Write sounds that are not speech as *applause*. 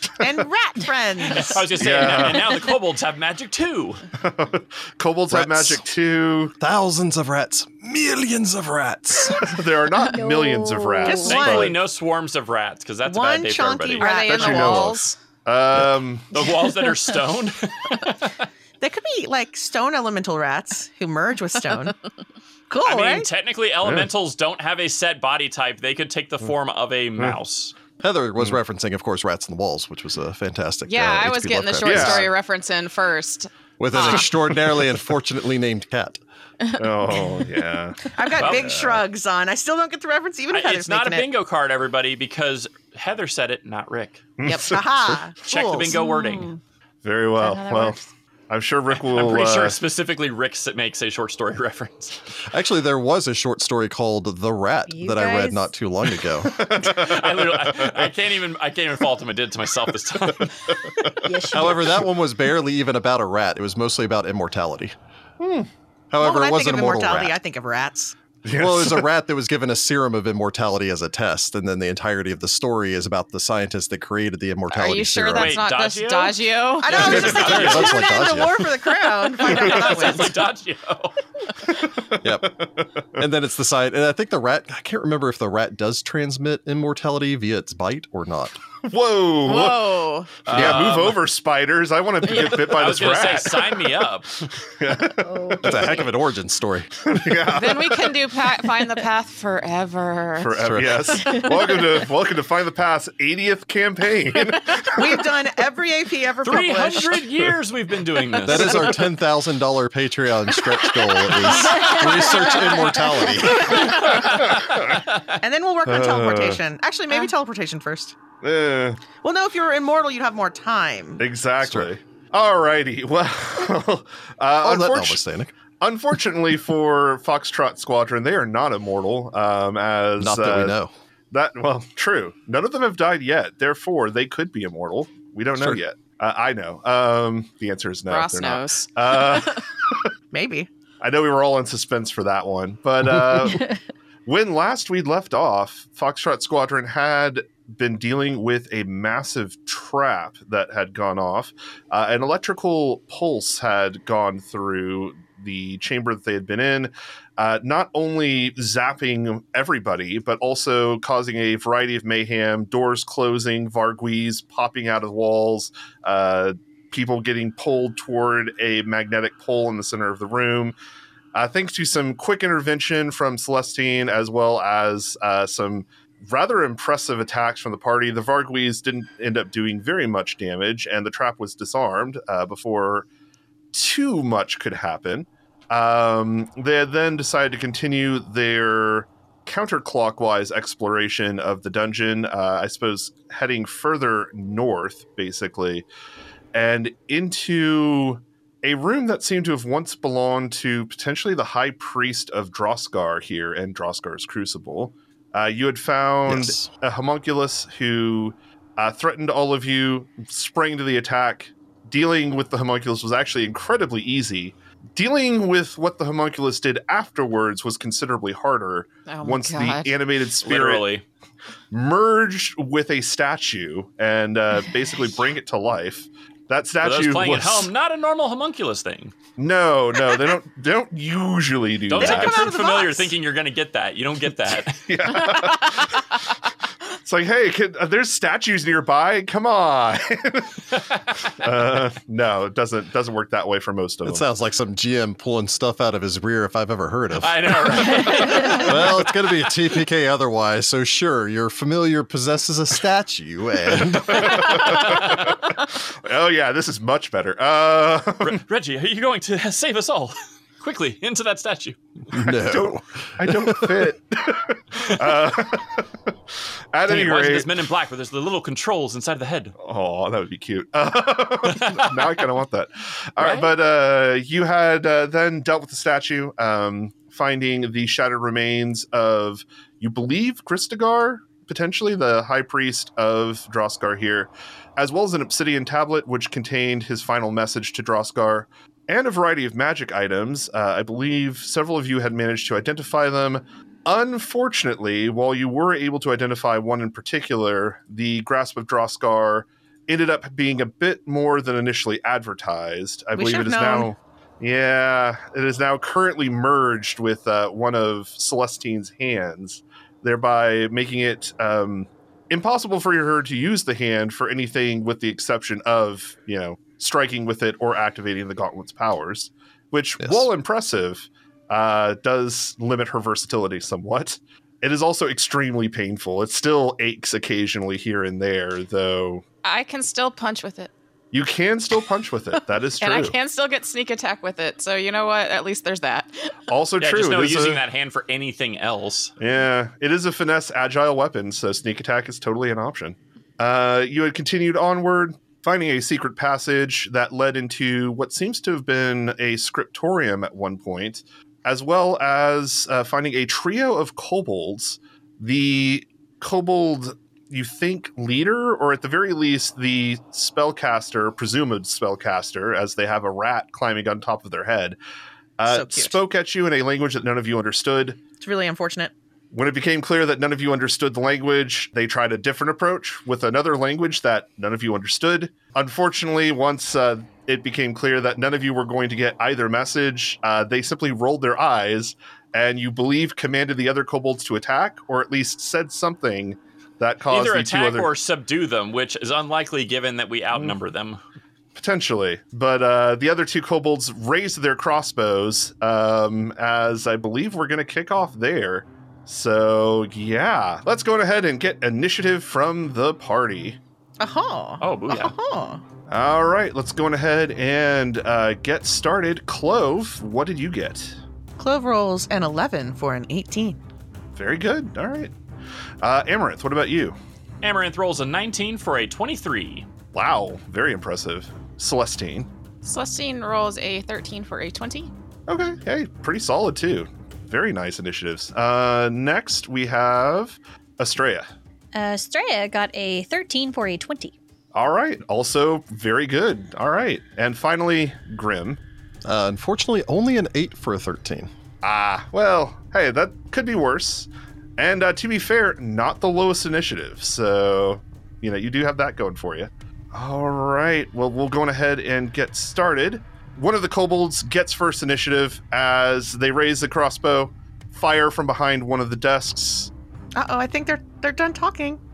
and *laughs* rat friends. I was just saying, Yeah. and now the kobolds have magic too. Kobolds have Rats. magic too. Thousands of rats, millions of rats. There are not millions of rats. Just one. Thankfully, but, no swarms of rats because that's a bad One day chunky for rat. everybody. Are they That in the you know of. walls? Um, The walls that *laughs* are stone. They could be like stone elemental rats who merge with *laughs* stone. cool, I mean, right? technically, elementals don't have a set body type. They could take the form of a mouse. *laughs* Heather was referencing, of course, Rats in the Walls, which was a fantastic. Yeah, uh, I was H.P. getting the Ah. Lovecraft short piece. Yeah. story reference in first. with an extraordinarily *laughs* unfortunately named cat. oh, yeah. I've got Well, big shrugs on. I still don't get the reference, even if I- Heather's it's not a making it. bingo card, everybody, because Heather said it, not Rick. Yep. *laughs* Haha. Check the Fools. bingo Mm. wording. Very well. Well, I'm sure Rick will. I'm pretty *laughs* sure uh, specifically Rick s- makes a short story *laughs* reference. Actually, there was a short story called "The Rat" You that I read guys- not too *laughs* long ago. I, literally, I, I can't even I can't even fault him. I did it to myself *laughs* this time. Yes, you However, that one was barely even about a rat. It was mostly about immortality. Well, Hmm. However, when it I was think an of immortal immortality, I rat. think of rats. yes. Well, *laughs* it was a rat that was given a serum of immortality as a test, and then the entirety of the story is about the scientist that created the Are immortality you sure serum. that's Wait, not just Daggio? Daggio? I know. I was just thinking, That's turn like that into Dacia. War for the *laughs* Crown. Find out how that Sounds went. like Daggio. yep. And then it's the science, and I think the rat. I can't remember if the rat does transmit immortality via its bite or not. Whoa. Whoa. Yeah, Um, move over, spiders. I want to get bit by I was this gonna rat. say, sign me up. It's a heck of an origin story. then we can do pa- Find the Path forever. Forever. Sure. Yes. welcome to welcome to Find the Path's 80th campaign. *laughs* We've done every AP ever Three published. hundred years we've been doing this. That is our ten thousand dollar Patreon stretch goal. Is research immortality. And then we'll work Uh. on teleportation. Actually, Uh. maybe teleportation first. Eh, Well, no, if you were immortal, you'd have more time. exactly. Alrighty. *laughs* Well, uh, Oh, that unfortunately, notwithstanding, *laughs* unfortunately for Foxtrot Squadron, they are not immortal. Um, as not that we uh, know. That well, true. None of them have died yet. Therefore, they could be immortal. We don't know Sure. yet. Uh, I know. Um, the answer is no. Ross they're not. knows. Uh, Maybe. I know we were all in suspense for that one, but uh, when last we left off, Foxtrot Squadron had been dealing with a massive trap that had gone off. Uh, an electrical pulse had gone through the chamber that they had been in, uh, not only zapping everybody, but also causing a variety of mayhem doors closing, Varguis popping out of walls, uh, people getting pulled toward a magnetic pole in the center of the room. Uh, thanks to some quick intervention from Celestine, as well as uh, some rather impressive attacks from the party, the Varguis didn't end up doing very much damage, and the trap was disarmed uh, before too much could happen. Um, they had then decided to continue their counterclockwise exploration of the dungeon, uh, I suppose heading further north, basically, and into a room that seemed to have once belonged to potentially the high priest of Droskar here in Droskar's Crucible. Uh, you had found Yes. a homunculus who uh, threatened all of you, sprang to the attack. Dealing with the homunculus was actually incredibly easy. Dealing with what the homunculus did afterwards was considerably harder Oh my once God. the animated spirit literally. merged with a statue and uh, basically bring it to life. That For those statue playing was at home, not a normal homunculus thing. no, no, they don't they don't usually do Don't that. take come a out fruit of the familiar box. thinking you're going to get that. You don't get *laughs* that. It's like, hey, kid, uh, there's statues nearby. Come on. *laughs* uh, no, it doesn't doesn't work that way for most of It them. sounds like some GM pulling stuff out of his rear if I've ever heard of. *laughs* I know, right? well, it's going to be a TPK otherwise. So sure, your familiar possesses a statue, and *laughs* oh yeah, this is much better. Uh, Re- Reggie, are you going to save us all? *laughs* Quickly, into that statue. no, *laughs* Uh, I don't fit. *laughs* uh, *laughs* at Dang, any why isn't rate, this Men in Black where there's the little controls inside the head? Oh, that would be cute. *laughs* now I kind of want that. All right, Right? but uh, you had uh, then dealt with the statue, um, finding the shattered remains of, you believe, Christagar, potentially the high priest of Droskar here, as well as an obsidian tablet which contained his final message to Droskar, and a variety of magic items. Uh, I believe several of you had managed to identify them. Unfortunately, while you were able to identify one in particular, the grasp of Droskar ended up being a bit more than initially advertised. I We believe it should've is known. now. Yeah, it is now currently merged with uh, one of Celestine's hands, thereby making it um, impossible for her to use the hand for anything with the exception of, you know, striking with it or activating the gauntlet's powers, which, Yes. while impressive, uh, does limit her versatility somewhat. It is also extremely painful. It still aches occasionally here and there, though I can still punch with it, you can still punch with it. That is *laughs* true. and I can still get sneak attack with it. So you know what? At least there's that. Also yeah, true. just no it is using a- that hand for anything else. Yeah, it is a finesse agile weapon, so sneak attack is totally an option. Uh, you had continued onward, finding a secret passage that led into what seems to have been a scriptorium at one point, as well as uh, finding a trio of kobolds. The kobold, you think, leader, or at the very least, the spellcaster, presumed spellcaster, as they have a rat climbing on top of their head, uh, So cute. spoke at you in a language that none of you understood. It's really unfortunate. When it became clear that none of you understood the language, they tried a different approach with another language that none of you understood. Unfortunately, once uh, it became clear that none of you were going to get either message, uh, they simply rolled their eyes and you believe commanded the other kobolds to attack, or at least said something that caused Either the two attack other or subdue them, which is unlikely given that we outnumber them. potentially. But uh, the other two kobolds raised their crossbows, um, as I believe we're going to kick off there. So yeah, let's go ahead and get initiative from the party. Uh-huh. Oh, booyah. *laughs* Uh-huh. All right, let's go on ahead and uh, get started. Clove, what did you get? Clove rolls an 11 for an 18. Very good. All right. Uh, Amaranth, what about you? Amaranth rolls a 19 for a 23. Wow, very impressive. Celestine. Celestine rolls a 13 for a 20. Okay, hey, pretty solid too. Very nice initiatives. Uh, next, we have Astrea. Uh, Straya got a 13 for a 20. All right. Also very good. All right. And finally, Grim. Uh, unfortunately, only an 8 for a 13. Ah, well, hey, that could be worse. And uh, to be fair, not the lowest initiative. So, you know, you do have that going for you. All right. Well, we'll go on ahead and get started. One of the kobolds gets first initiative as they raise the crossbow, fire from behind one of the desks. Uh-oh, I think they're they're done talking.